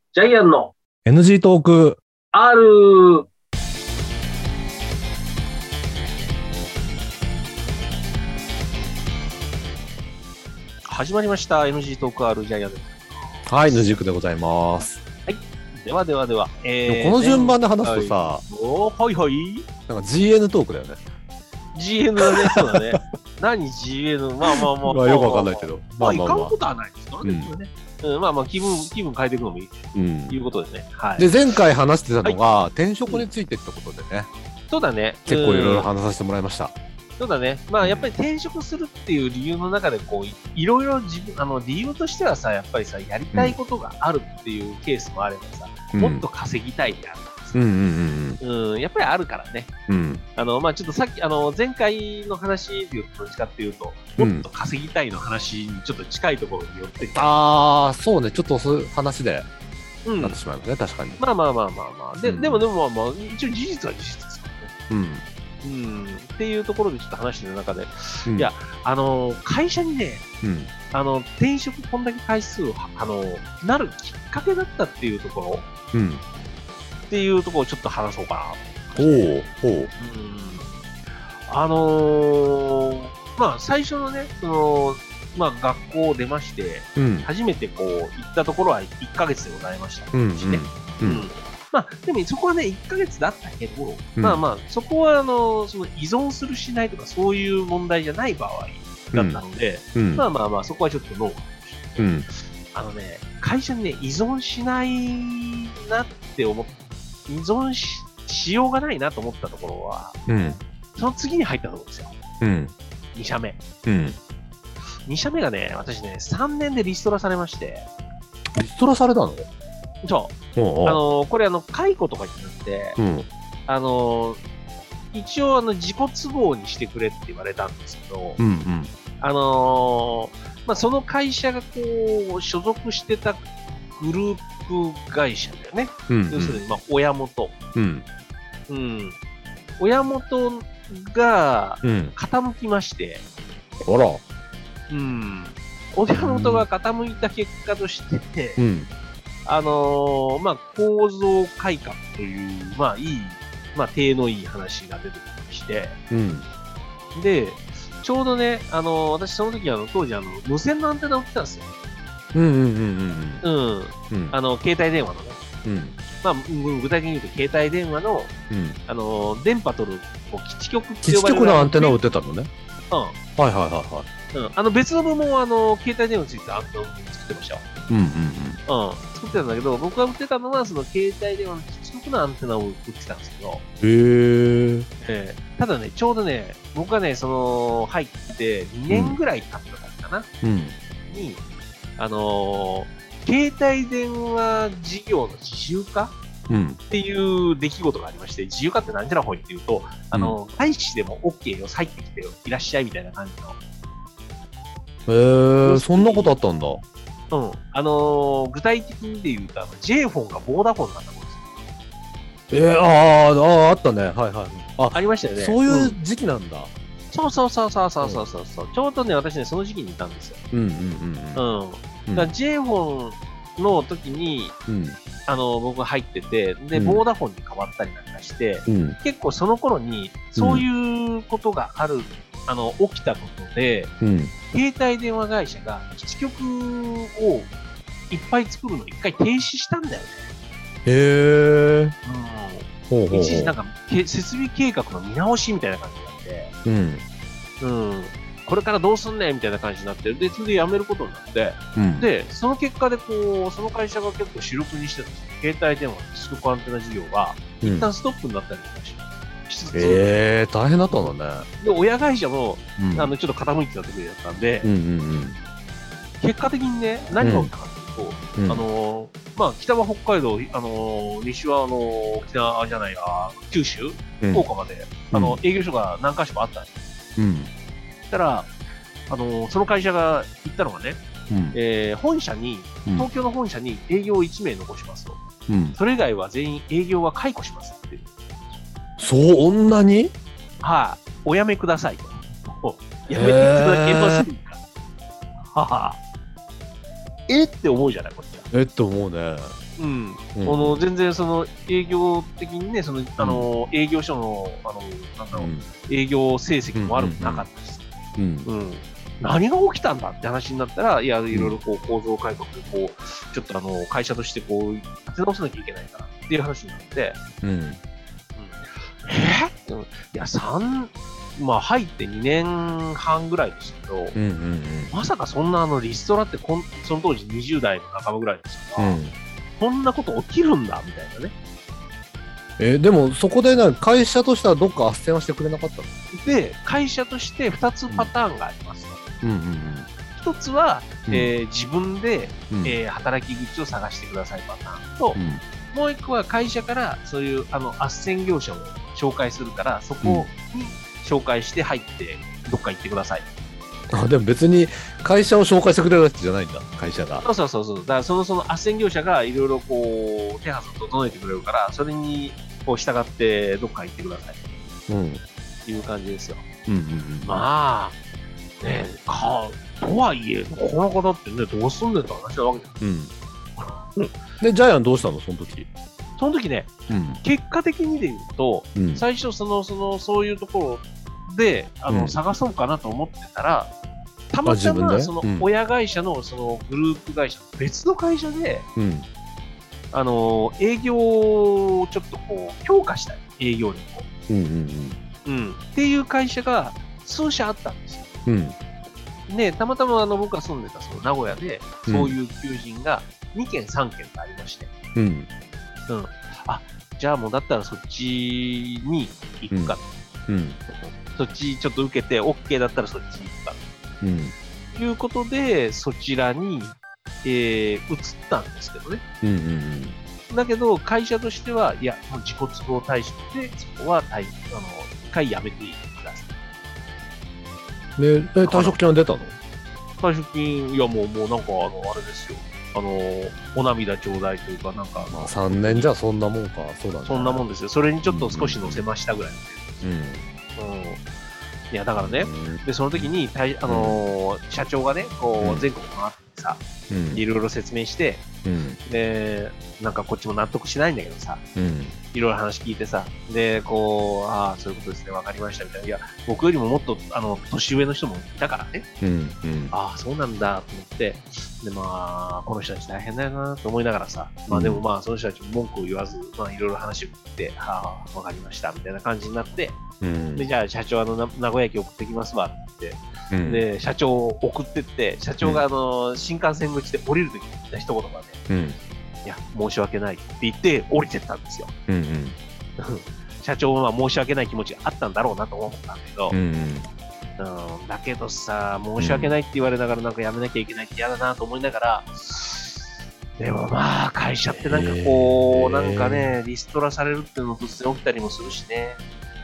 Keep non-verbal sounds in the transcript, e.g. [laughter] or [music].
ジャイアンの NG トーク。 R! 始まりました NG トーク R ジャイアンではい、ヌジークでございます。すではではでは、えーでもこの順番で話すとさ、前回おーはいはいなんか GN トークだよね。 GN だねそうだ [laughs] ね何 GN まあまあまあ、まあよくわかんないけどど。ままああいまかあんまあこ。とはないですからね、うんこれねうん、まあまあ気分気分変えていくのもいいうんいうことですねはいで、前回話してたのが、転職についてってことでね、そうだね結構いろいうんろ話させてもらいました。そうだね。まあ、やっぱり転職するっていう理由の中で、こう、いいろいろ自分、あの、理由としてはさ、やっぱりさ、やりたいことがあるっていうケースもあればさ、うんもっと稼ぎたいであるとかさうん、うんうん、やっぱりあるからね。うんうん。あの、まあ、ちょっとさっき、あの、前回の話でどっちかっていうと、うんもっと稼ぎたいの話にちょっと近いところによってた。あー、そうね、ちょっとそういう話でうん。なっまてしまいますね、確かに。あまあまあまあまあ。で、うんでもでもまあまあ、一応事実は事実ですからね。うん。うん。っていうところでちょっと話してる中で、うんいや、あの、会社にね、うん。あの、転職こんだけ回数を、あの、なるきっかけだったっていうとこうろん。っていうところをちょっと話そうかほう、ほう。な。うん。あのーまあ、最初のね、その、まあ、学校を出まして、うん。初めてこう、行ったところは1ヶ月でございました。うん。うんしてうんまあ、でもそこはね、1ヶ月だったけど、うんまあまあ、そこは、あの、その依存するしないとかそういう問題じゃない場合だったので、うんまあまあまあ、そこはちょっとノーうん。あのね、会社にね、依存しないなって思っ依存し、しようがないなと思ったところは、うん。その次に入ったところですよ。うん。 2社目。うん。 2社目がね、私ね、3年でリストラされまして、リストラされたのそおう、うあおうのーこれあの、解雇とかになって、うん。あのー一応あの、自己都合にしてくれって言われたんですけどう、ん。うん。あのーまあ、その会社がこう、所属してたグループ会社だよね。うん。要するに、まあ、親元。うん。うん、親元がうん。傾きまして、あら。うん、親元が傾いた結果として、うん。あのーまあ、構造改革という、まあ、いい、まあ、体のいい話が出てきまして、うん。で、ちょうどね、あのー私その時、あの、当時、あの、無線のアンテナを売ってたんですよ。うん。うん。うん。うん。うん。あの、携帯電話のね。うん。まあ、うん具体的に言うと、携帯電話の、うん。あのー電波取る、こう基地局って基呼地ばれる。局のアンテナをう売んっ。てたのね。はいはいはいはい。うん、あの別の部門はあの携帯電話についてあった部門作ってましたよ。うんうんうん、作ってたんだけど、僕が売ってたのはその携帯電話の基地局のアンテナを売ってたんですけど、うん。へえ。えーただね、ちょうどね、僕がね、その入って2年ぐらい経った時かな、うん。に、あのー携帯電話事業の自由化うん。っていう出来事がありまして、自由化って何じゃらほいっていうと、あのー、外資でも OK よ、入ってきてよ、いらっしゃいみたいな感じのへえ、そんなことあったんだ。うん、あのー具体的にで言うと、あの J フォンがボーダフォンになったことです。えー、あーあー、あったね。はいはい。あ、ありましたよね。そうういんう時期なんだ。そうそうそうそうそうそうそうそう、ちょうどね、私ね、その時期にいたんですよ。うんうんうん。うんだから J フォンの時に、うん。あのー僕が入ってて、で、うんボーダフォンに変わったりなんかして、うん。結構その頃に、そういうことがある、あの、起きたことで、うん。携帯電話会社が基地局をいっぱい作るのを一回停止したんだよね。へえ。うん。ほうほうほ一時なんう。かけ設備計画の見直しみたいな感じになって、うん。うん、これからどうすんねんみたいな感じになってでそれで辞めることになってうん。でその結果でこうその会社が結構主力にしてた携帯電話の基地局アンテナ事業がう一ん、旦ストップになったりとかししつつ、えー、大変だったんだね。で親会社もうんあのちょっと傾いてた時だったんで、うんうん結果的にね何が起きたかっていうと、うん。あのーまあ、北は北海道、あのー西はあのー沖縄じゃないや九州うん福岡まで、あの営業所が何箇所もあったんですようん。たら、あのその会社が言ったのがね、うん。えー本社に、うん東京の本社に営業を1名残しますと、うん。それ以外は全員営業は解雇しますっていう、そう、女にはい、おやめくださいと、おやめていただけませんか、ははえって思うじゃない、こっちは。えっと、思うね。うん、うんこの全然その営業的にね、そのあの営業所のあのなんだろう、うん営業成績も悪くなかったし、うん。うん何が起きたんだって話になったら、いや、いろいろこう構造改革でこう、ちょっとあの会社としてこう立て直さなきゃいけないからっていう話になって、うん。えって思ういや、三まあ、入って2年半ぐらいですけど、うん。うん。まさかそんなあのリストラってこん、その当時20代の半ばぐらいですうから、ん。こんなこと起きるんだみたいなね。え、でも、そこでな、会社としてはどっか斡旋はしてくれなかったので、会社として2つパターンがあります。うんうん一つは、うんえー自分で、うん。えー働き口を探してくださいパターンと、うん。もう一個は会社からそういうあの斡旋業者を紹介するから、そこに紹介して入って、どっか行ってください。あ、でも別に会社を紹介してくれるわけじゃないんだ、会社が。そうそうそうそう。だからそのその斡旋業者がいろいろこう手はずを整えてくれるから、それにこう従ってどっか行ってくださいうん。うんっていう感じですよ。うんうん。まあ、ねえ、か、とはいえ、この方ってね、どうすんねんって話なわけじゃん。うん。で、ジャイアンどうしたのその時。その時ね、うん。結果的にで言うと、うん。最初そのそのそういうところであの、うん探そうかなと思ってたらたまたあ自分までそのうん親会社のそのグループ会社別の会社でうん。あの営業をちょっとこう強化したい営業力うんうんを、うん、っていう会社が数社あったんですよ。うん。うん。ね、たまたまあの僕が住んでたその名古屋でそういう求人が2件3件とありまして、うん。うん、あじゃあもうだったらそっちに行くか、うん。そっちちょっと受けて OK だったらそっち行くかうん。ということで、そちらに、えー移ったんですけどね。うんうんうん。だけど、会社としては、いや、もう自己都合対象で、そこは退あの、一回やめてください。で、え退職金は出たの退職金、いや、もう、もうなんか、あの、あれですよ。あの、お涙ちょうだいというか、なんか、まあ3年じゃそんなもんか。そうだね。そんなもん。んですよ。それにちょっと少し乗せましたぐらい。うん。うん。いや、だからねう。んで、その時に、退あの社長がね、こうう、ん全国回ってさ、うんいろいろ説明して、うんで、なんかこっちも納得しないんだけどさ、うんいろいろ話聞いてさ、で、こう、ああ、そういうことですね、わかりましたみたいな、いや、僕よりももっと、あの、年上の人もいたからね、うんうんああ、そうなんだと思って、で、まあ、この人たち大変だよなと思いながらさ、まあうんでもまあ、その人たちも文句を言わず、まあ、いろいろ話を聞いて、ああ、わかりました、みたいな感じになって、うんで、じゃあ、社長、あの、な名古屋駅送ってきますわ、って、うんで、社長を送ってって、社長が、あの、新幹線口で降りるときに言った一言がね、うんいや、申し訳ないって言って、降りてったんですよ。うんうん [laughs] 社長は申し訳ない気持ちがあったんだろうなと思ったんだけど、うんうんうんだけどさ、申し訳ないって言われながら、なんかやめなきゃいけないって嫌だなと思いながら、でもまあ、会社ってなんかこう、えーなんかね、リストラされるっていうのも突然起きたりもするしね、